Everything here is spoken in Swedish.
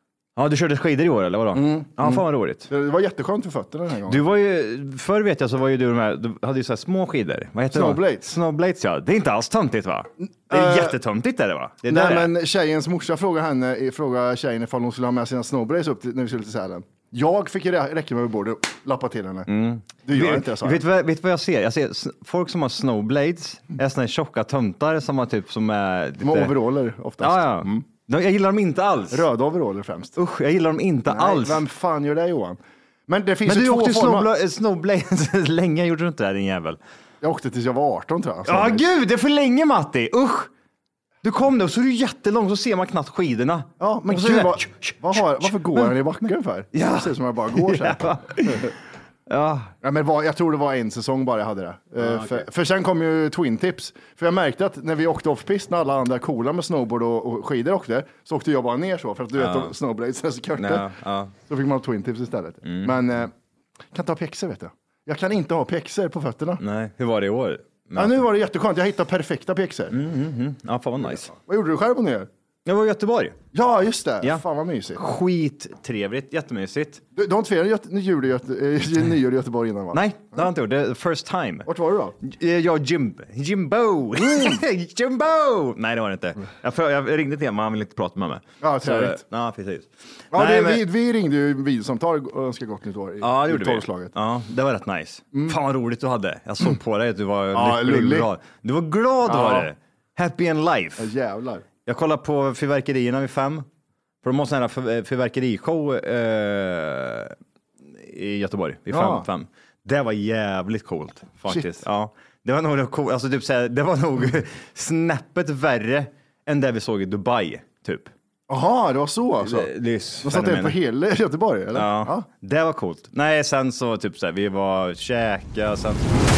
Ja, du körde skidor i år eller vadå? Mm. Ja, fan vad roligt. Det var jätteskönt för fötterna den här gången. Du var ju, förr vet jag så var ju du de här, du hade ju så här små skidor. Vad heter det? Snowblades. Snowblades. ja. Det är inte alls töntigt va? Det är Eh, jättetöntigt är det va? Det är där det är. Nej, men tjejens morsa frågade, henne, frågade tjejen ifall hon skulle ha med sina snowblades upp till, när vi skulle till Sälen. Jag fick ju rä- räcka mig över bordet och lappa till henne. Du gör inte det, sa jag. Mm. Vet du vad, vet du vad jag ser? Jag ser s- folk som har snowblades, är såna här tjocka töntar som har typ som är... Lite... Med overaller oftast. Mm. Ja, ja. De, jag gillar dem inte alls. Röda overaller främst. Usch, jag gillar dem inte Nej, alls. Vem fan gör det Johan? Men det finns Men ju du två åkte former. snowbla- snowblades länge, gjorde du inte det din jävel? Jag åkte tills jag var 18 tror jag. Ja, gud, det är för länge Matti, usch! Du kom då, så är du jättelång, så ser man knappt skidorna. Ja, men Och så gud, är det- vad, vad har, varför går han i backen för? Ja. Det ser ut som att jag bara går så här. Ja. Ja. Ja, men var, jag tror det var en säsong bara jag hade det. Eh, för, för sen kom ju Twin Tips. För jag märkte att när vi åkte offpist, när alla andra coola med snowboard och, och skidor åkte, så åkte jag bara ner så. För att du vet, de snowblades är så korta. Ja, ja. Mm. Så fick man ha Twin Tips istället. Men eh, kan inte ha pjäxor vet jag. Jag kan inte ha pjäxor på fötterna. Nej, hur var det i år? Ja, nu var det jätteskönt, jag hittade perfekta pjäxor. Mm. Ja, fan vad nice. Vad gjorde du själv på nyår? Jag var i Göteborg. Ja, just det. Ja. Fan vad mysigt. Skittrevligt, jättemysigt. Du, du har inte firat Göte- jul i Göte- eh, nyår i Göteborg innan va? Nej, det har jag inte gjort. Det är first time. Vart var du då? Eh, Jag och Jim, Jimbo. Mm. Jimbo! Nej, det var det inte. Jag, för, jag ringde till honom, men han ville inte prata med mig. Ja, Så- trevligt. Ja, precis. Ja, Nej, det, men- vi, vi ringde ju videosamtal och önskade gott nytt år i, Ja, det i gjorde vi. tolvslaget. Mm. Ja, det var rätt nice. Fan vad roligt du hade. Jag såg på dig att du var Ja, lycklig och lullig. glad. Du var glad Ja. var du. Happy in life. Ja, jävlar. Jag kollade på fyrverkerierna vid fem. För de har sån här fyr- fyrverkerishow eh, i Göteborg vid fem, Ja. fem. Det var jävligt coolt faktiskt. Shit. Mm. Ja, det var nog, det cool, alltså, typ, såhär, det var nog snäppet värre än det vi såg i Dubai. Typ. Jaha, det var så alltså? Det- det är De satte eld på fenomen. hela Göteborg eller? Ja, det var coolt. Nej, sen så typ såhär, vi var käka, sen